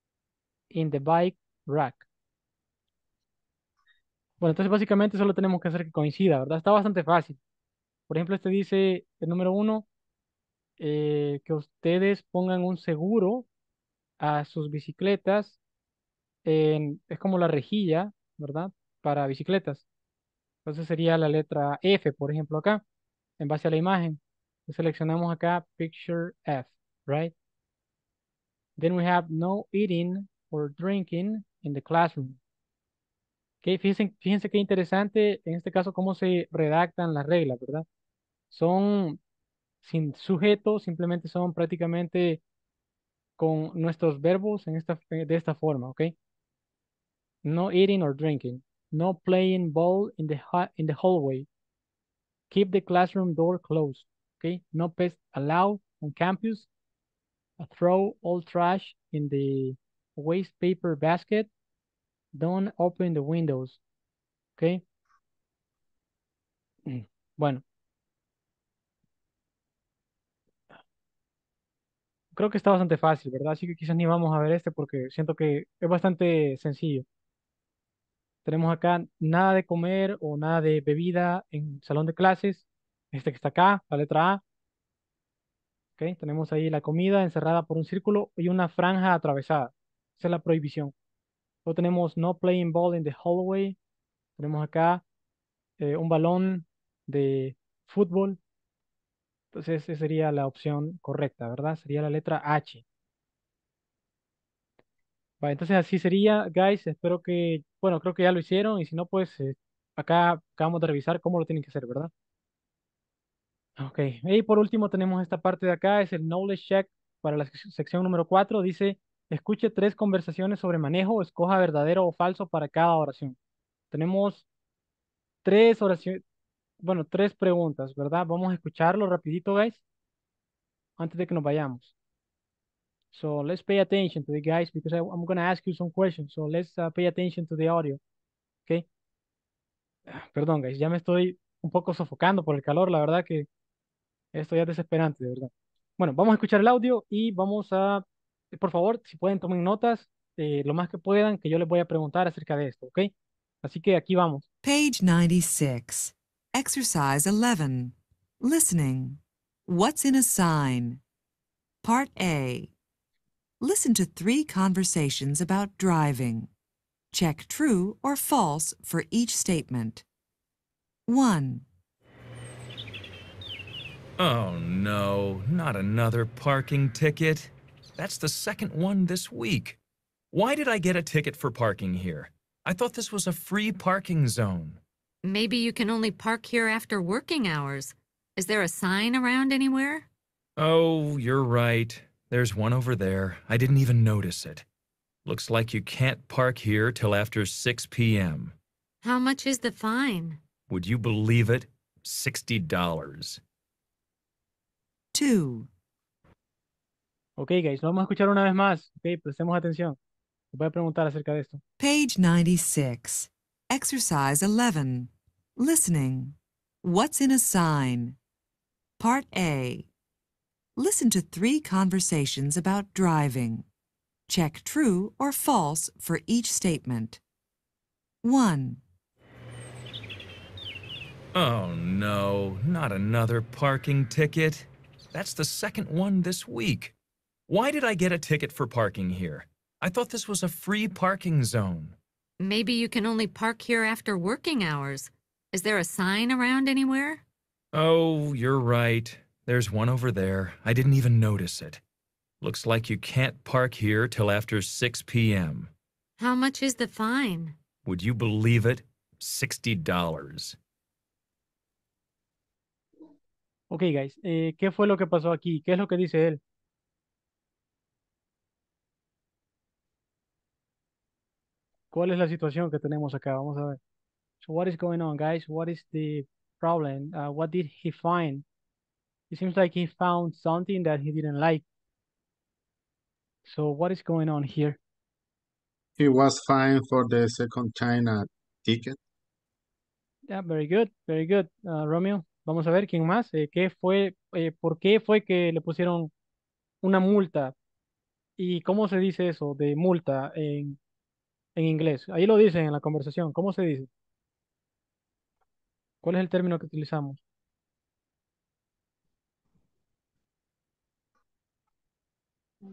in the bike rack. Bueno, entonces básicamente solo tenemos que hacer que coincida, ¿verdad? Está bastante fácil. Por ejemplo, este dice, el número uno, eh, que ustedes pongan un seguro a sus bicicletas es como la rejilla, ¿verdad? Para bicicletas. Entonces sería la letra F, por ejemplo, acá, en base a la imagen. Seleccionamos acá Picture F, right? Then we have no eating or drinking in the classroom. Fíjense, fíjense qué interesante en este caso cómo se redactan las reglas, ¿verdad? Son sin sujeto, simplemente son prácticamente con nuestros verbos en esta, de esta forma, ¿ok? No eating or drinking. No playing ball in the, in the hallway. Keep the classroom door closed. Okay. No pets allowed on campus. Throw all trash in the waste paper basket. Don't open the windows. Okay. Mm, Bueno, creo que está bastante fácil, ¿verdad? Así que quizás ni vamos a ver este porque siento que es bastante sencillo. Tenemos acá nada de comer o nada de bebida en salón de clases. Este que está acá, la letra A. ¿ok? Tenemos ahí la comida encerrada por un círculo y una franja atravesada. Esa es la prohibición. Luego tenemos no playing ball in the hallway. Tenemos acá eh, un balón de fútbol. Entonces, esa sería la opción correcta, ¿verdad? Sería la letra H. Entonces así sería, guys. Espero que, bueno, creo que ya lo hicieron y si no, pues eh, acá acabamos de revisar cómo lo tienen que hacer, ¿verdad? Ok, y por último tenemos esta parte de acá, es el knowledge check para la sec- sección número 4. Dice, escuche tres conversaciones sobre manejo, escoja verdadero o falso para cada oración. Tenemos tres oraciones, bueno, tres preguntas, ¿verdad? Vamos a escucharlo rapidito, guys, antes de que nos vayamos. So let's pay attention to the guys because I, I'm going to ask you some questions. So let's uh, pay attention to the audio. Okay. Ah, Perdón, guys, ya me estoy un poco sofocando por el calor, la verdad que esto ya es desesperante, de verdad. Bueno, vamos a escuchar el audio y vamos a, por favor, si pueden tomen notas, eh, lo más que puedan, que yo les voy a preguntar acerca de esto, ¿ok? Así que aquí vamos. Page 96. Exercise 11. Listening. What's in a sign? Part A. Listen to three conversations about driving. Check true or false for each statement. 1. Oh no, not another parking ticket. That's the second one this week. Why did I get a ticket for parking here? I thought this was a free parking zone. Maybe you can only park here after working hours. Is there a sign around anywhere? Oh, you're right. There's one over there. I didn't even notice it. Looks like you can't park here till after 6 p.m. How much is the fine? Would you believe it? $60. 2. Ok, guys, lo vamos a escuchar una vez más. Ok, prestemos atención. Les voy a preguntar acerca de esto. Page 96. Exercise 11. Listening. What's in a sign? Part A. Listen to three conversations about driving. Check true or false for each statement. 1. Oh no, not another parking ticket. That's the second one this week. Why did I get a ticket for parking here? I thought this was a free parking zone. Maybe you can only park here after working hours. Is there a sign around anywhere? Oh, you're right. There's one over there. I didn't even notice it. Looks like you can't park here till after 6 p.m. How much is the fine? Would you believe it? $60. Ok, guys, eh, ¿qué fue lo que pasó aquí? ¿Qué es lo que dice él? ¿Cuál es la situación que tenemos acá? Vamos a ver. So what is going on, guys? What is the problem? Uh, what did he find? It seems like he found something that he didn't like. So what is going on here? He was fined for the second China ticket. Yeah, very good, very good, uh, Romeo. Vamos a ver quién más. Eh, ¿qué fue, eh, por qué fue que le pusieron una multa? ¿Y cómo se dice eso de multa en, en inglés? Ahí lo dicen en la conversación. ¿Cómo se dice? ¿Cuál es el término que utilizamos?